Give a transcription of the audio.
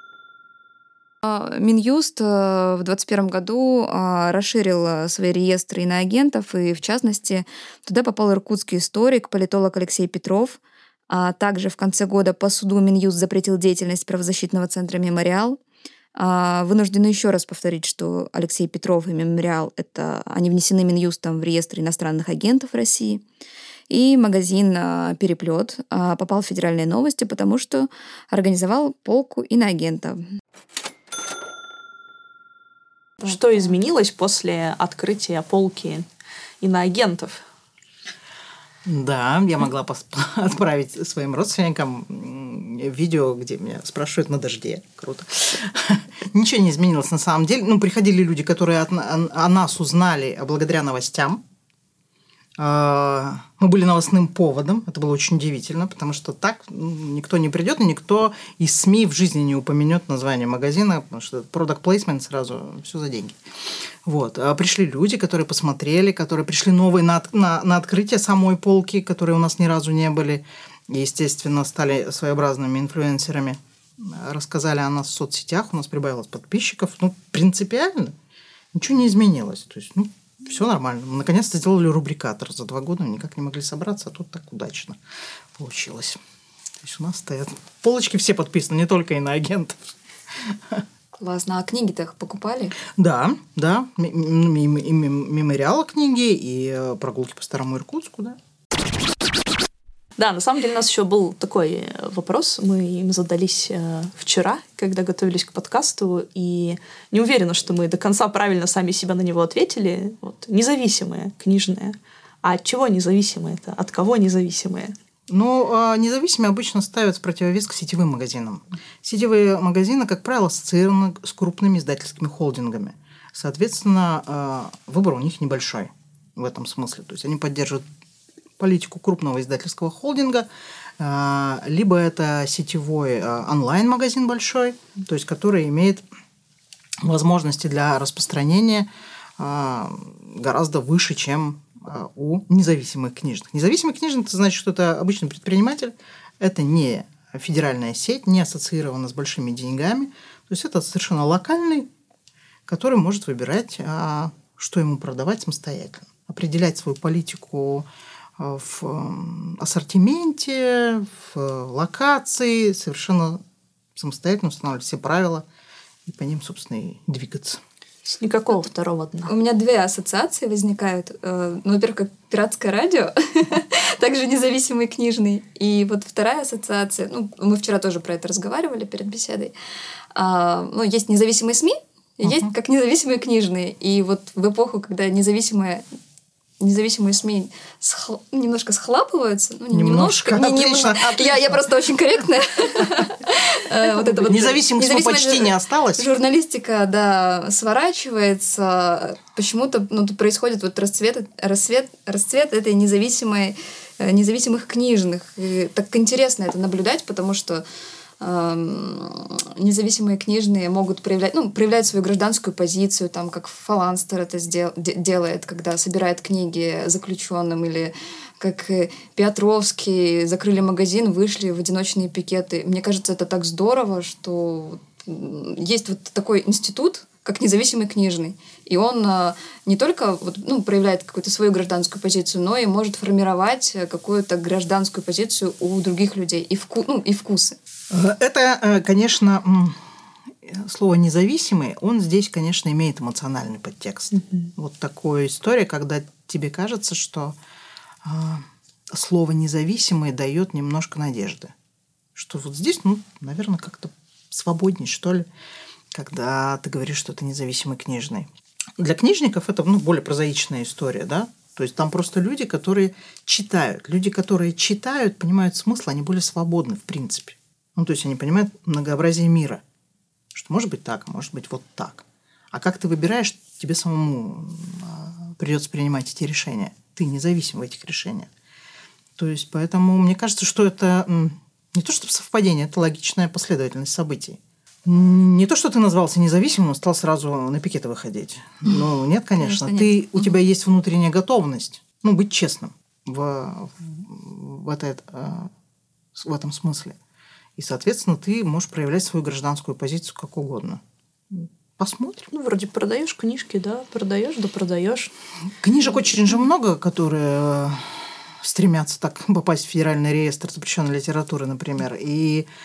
Минюст э, в 2021 году а, расширил э, свои реестры иноагентов, и в частности туда попал иркутский историк, политолог Алексей Петров. А также в конце года по суду Минюст запретил деятельность правозащитного центра «Мемориал». Вынуждены еще раз повторить, что Алексей Петров и «Мемориал» — это они внесены Минюстом в реестр иностранных агентов России. И магазин «Переплет» попал в федеральные новости, потому что организовал полку иноагентов. Что изменилось после открытия полки иноагентов? Да, я могла отправить своим родственникам видео, где меня спрашивают на дожде. Круто. Ничего не изменилось на самом деле. Ну, приходили люди, которые о нас узнали благодаря новостям. А, мы были новостным поводом. Это было очень удивительно, потому что так никто не придет, и никто из СМИ в жизни не упомянет название магазина, потому что product placement сразу все за деньги. Вот. А пришли люди, которые посмотрели, которые пришли новые на, на, на открытие самой полки, которые у нас ни разу не были. И, естественно, стали своеобразными инфлюенсерами. Рассказали о нас в соцсетях, у нас прибавилось подписчиков. Ну, принципиально ничего не изменилось. То есть, ну, все нормально. Мы наконец-то сделали рубрикатор. За два года никак не могли собраться, а тут так удачно получилось. То есть у нас стоят полочки все подписаны, не только и на агентов. Классно. А книги-то покупали? Да, да. Мемориал книги, и э, прогулки по Старому Иркутску, да. Да, на самом деле у нас еще был такой э, вопрос. Мы им задались э, вчера, когда готовились к подкасту, и не уверена, что мы до конца правильно сами себя на него ответили. Вот. Независимые, книжные. А от чего независимые это? От кого независимые? Ну, а независимые обычно ставят в противовес к сетевым магазинам. Сетевые магазины, как правило, ассоциированы с крупными издательскими холдингами. Соответственно, а, выбор у них небольшой в этом смысле. То есть они поддерживают политику крупного издательского холдинга, а, либо это сетевой а, онлайн-магазин большой, то есть который имеет возможности для распространения а, гораздо выше, чем у независимых книжных. Независимый книжный – это значит, что это обычный предприниматель, это не федеральная сеть, не ассоциирована с большими деньгами. То есть это совершенно локальный, который может выбирать, что ему продавать самостоятельно, определять свою политику в ассортименте, в локации, совершенно самостоятельно устанавливать все правила и по ним, собственно, и двигаться. Никакого второго дна. У меня две ассоциации возникают. Э, ну, во-первых, как пиратское радио, так также независимый книжный. И вот вторая ассоциация, ну, мы вчера тоже про это разговаривали перед беседой. А, ну, есть независимые СМИ, uh-huh. есть как независимые книжные. И вот в эпоху, когда независимые независимые СМИ схл... немножко схлапываются. Ну, не немножко. немножко. Не, отлично, не... отлично. Я, я просто очень корректная. Э, вот это вот Независимость почти не осталось. Журналистика, да, сворачивается. Почему-то ну, происходит вот расцвет, расцвет, расцвет этой независимой, э, независимых книжных. И так интересно это наблюдать, потому что независимые книжные могут проявлять, ну, проявлять свою гражданскую позицию, там, как Фаланстер это сдел, делает, когда собирает книги заключенным, или как Петровский закрыли магазин, вышли в одиночные пикеты. Мне кажется, это так здорово, что есть вот такой институт, как независимый книжный. И он а, не только вот, ну, проявляет какую-то свою гражданскую позицию, но и может формировать какую-то гражданскую позицию у других людей и, вку, ну, и вкусы. Э, это, э, конечно, слово независимый, он здесь, конечно, имеет эмоциональный подтекст. Mm-hmm. Вот такая история, когда тебе кажется, что э, слово независимый дает немножко надежды. Что вот здесь, ну, наверное, как-то свободнее, что ли когда ты говоришь, что ты независимый книжный. Для книжников это ну, более прозаичная история, да? То есть там просто люди, которые читают. Люди, которые читают, понимают смысл, они более свободны в принципе. Ну, то есть они понимают многообразие мира. Что может быть так, а может быть вот так. А как ты выбираешь, тебе самому а, придется принимать эти решения. Ты независим в этих решениях. То есть, поэтому мне кажется, что это не то чтобы совпадение, это логичная последовательность событий. Не то, что ты назвался независимым, стал сразу на пикеты выходить. Ну, нет, конечно. конечно ты, нет. У тебя есть внутренняя готовность, ну, быть честным в, в, это, э, в этом смысле. И, соответственно, ты можешь проявлять свою гражданскую позицию как угодно. Посмотрим. Ну, вроде продаешь книжки, да, продаешь, да продаешь. Книжек очень же много, которые э, стремятся так попасть в федеральный реестр запрещенной литературы, например. И